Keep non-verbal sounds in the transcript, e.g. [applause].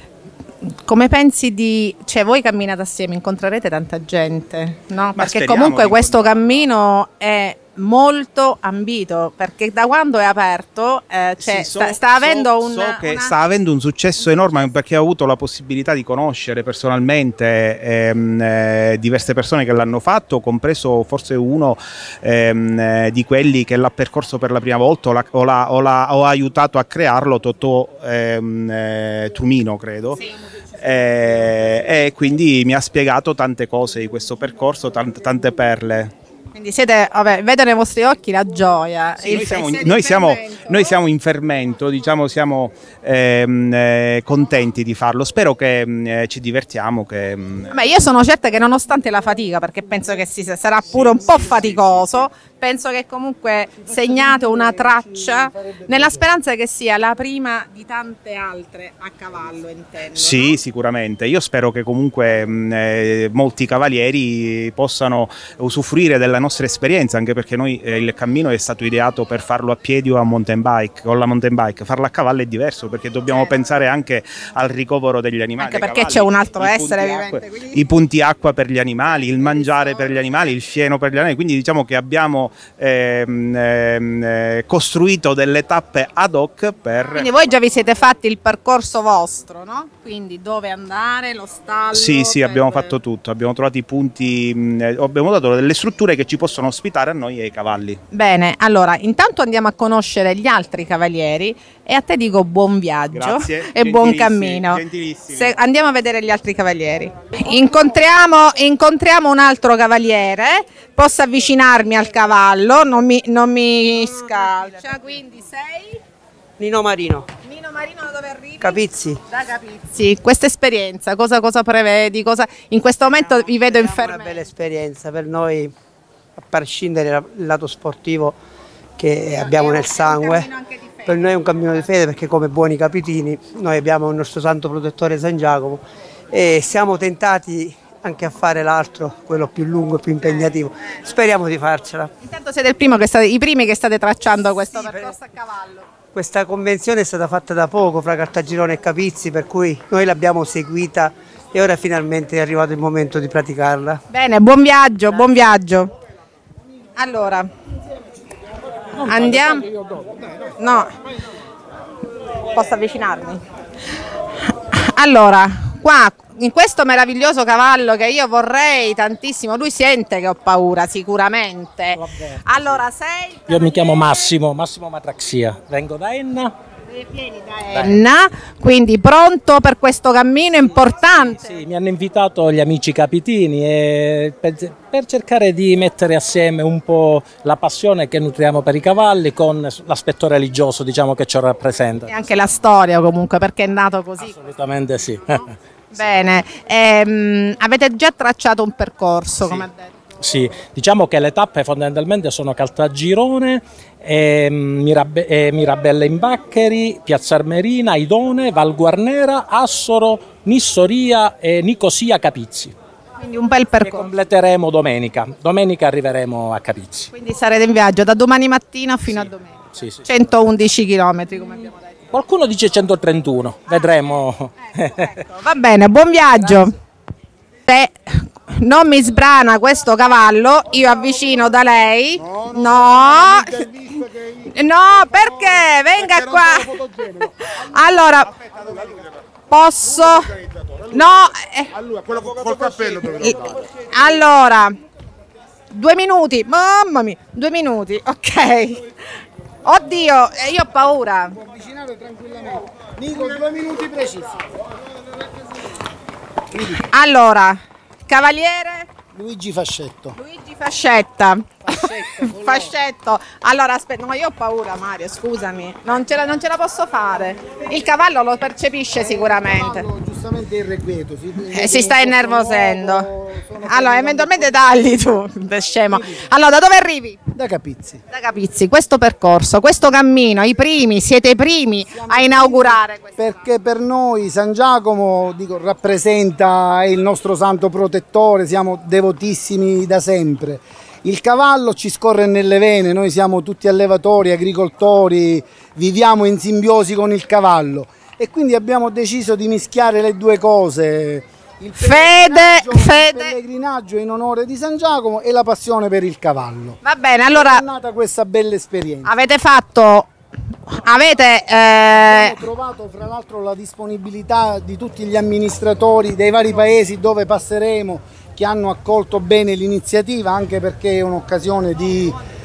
come pensi di, cioè voi camminate assieme, incontrerete tanta gente, no? Ma Perché comunque questo cammino è molto ambito perché da quando è aperto eh, cioè, sì, so, sta, sta, avendo so, un, so una... sta avendo un successo enorme perché ho avuto la possibilità di conoscere personalmente ehm, eh, diverse persone che l'hanno fatto compreso forse uno ehm, eh, di quelli che l'ha percorso per la prima volta o, la, o, la, o, la, o ha aiutato a crearlo Totò ehm, eh, Trumino credo sì. Eh, e quindi mi ha spiegato tante cose di questo percorso, tante, tante perle. Quindi siete, vabbè, vedo nei vostri occhi la gioia. Sì, noi, siamo, noi, siamo, noi, siamo, in fermento, diciamo, siamo ehm, eh, contenti di farlo. Spero che mm, eh, ci divertiamo. Che, mm, Beh, io sono certa che nonostante la fatica, perché penso che si, sarà pure un po' faticoso, penso che comunque segnate una traccia nella speranza che sia la prima di tante altre a cavallo, intendo. Sì, no? sicuramente. Io spero che comunque mh, eh, molti cavalieri possano usufruire della nostra esperienza, anche perché noi eh, il cammino è stato ideato per farlo a piedi o a mountain bike, con la mountain bike. Farlo a cavallo è diverso perché dobbiamo Certo. pensare anche al ricovero degli animali. Anche perché c'è un altro i essere vivente, quindi- I punti acqua per gli animali, il mangiare per gli animali, il fieno per gli animali. Quindi diciamo che abbiamo ehm, ehm, eh, costruito delle tappe ad hoc per... Quindi voi già vi siete fatti il percorso vostro, no? Quindi dove andare, lo stallo. Sì, sì, per- abbiamo fatto tutto, abbiamo trovato i punti, mh, eh, abbiamo dato delle strutture che ci possono ospitare a noi e ai cavalli. Bene, allora intanto andiamo a conoscere gli altri cavalieri e a te dico buon viaggio Grazie, [laughs] e buon cammino. Se- andiamo a vedere gli altri cavalieri. Incontriamo, incontriamo un altro cavaliere, posso avvicinarmi al cavallo, non mi, non mi scalcia, quindi sei Nino Marino, Nino Marino da dove arrivi? Capizzi. Da Capizzi. Questa esperienza, cosa, cosa prevedi? Cosa... In questo momento vi vedo È una bella esperienza per noi, a prescindere dal lato sportivo che abbiamo nel sangue. Per noi è un cammino di fede perché come buoni capitini noi abbiamo il nostro santo protettore San Giacomo e siamo tentati anche a fare l'altro, quello più lungo e più impegnativo. Speriamo di farcela. Intanto siete il primo che state, i primi che state tracciando questo Sì, percorso a cavallo. Questa convenzione è stata fatta da poco fra Cartagirone e Capizzi, per cui noi l'abbiamo seguita e ora finalmente è arrivato il momento di praticarla. Bene, buon viaggio, buon viaggio. Allora, andiamo. No, posso avvicinarmi? Allora, qua in questo meraviglioso cavallo che io vorrei tantissimo, lui sente che ho paura sicuramente. Allora, sei Io mi chiamo Massimo, Massimo Matraxia, vengo da Enna. vieni da Enna, quindi pronto per questo cammino importante. Sì, mi hanno invitato gli amici capitini e per, per cercare di mettere assieme un po' la passione che nutriamo per i cavalli con l'aspetto religioso diciamo, che ci rappresenta. E anche la storia comunque, perché è nato così. Assolutamente sì. Bene, ehm, avete già tracciato un percorso, come ha detto. Sì, diciamo che le tappe fondamentalmente sono Caltagirone, e Mirabe- e Mirabella in Baccheri, Piazza Armerina, Idone, Val Guarnera, Assoro, Nissoria e Nicosia Capizzi. Quindi un bel Che percorso. completeremo domenica. Domenica arriveremo a Capizzi. Quindi sarete in viaggio da domani mattina fino a domenica. Sì, sì. 111 km, come abbiamo detto. Qualcuno dice 131, vedremo. Ecco, va bene, buon viaggio. Se non mi sbrana questo cavallo, io avvicino da lei. No, no, perché? Venga qua. Allora, posso? No, eh, allora, due minuti, mamma mia, due minuti, ok. Oddio, eh, io ho paura. Avvicinare tranquillamente. Nico, due minuti precisi. Allora, cavaliere Luigi Fascetto. Luigi Fascetta. Fascetto. [laughs] Allora, aspetta, no, io ho paura, Mario, scusami. Non ce, la, non ce la posso fare. Il cavallo lo percepisce sicuramente. Giustamente irrequieto. Si, Eh, si sta innervosendo. Allora, eventualmente tagli tu, da [laughs] scemo. Allora, da dove arrivi? Da Capizzi. Da Capizzi, questo percorso, questo cammino, i primi, siete i primi a inaugurare questo. Perché per noi San Giacomo dico, rappresenta il nostro santo protettore, siamo devotissimi da sempre. Il cavallo ci scorre nelle vene, noi siamo tutti allevatori, agricoltori, viviamo in simbiosi con il cavallo e quindi abbiamo deciso di mischiare le due cose. Il Fede, pellegrinaggio- il fede. pellegrinaggio in onore di San Giacomo e la passione per il cavallo. Va bene, allora È nata questa bella esperienza. avete fatto, avete... eh, Abbiamo trovato fra l'altro la disponibilità di tutti gli amministratori dei vari paesi dove passeremo che hanno accolto bene l'iniziativa anche perché è un'occasione di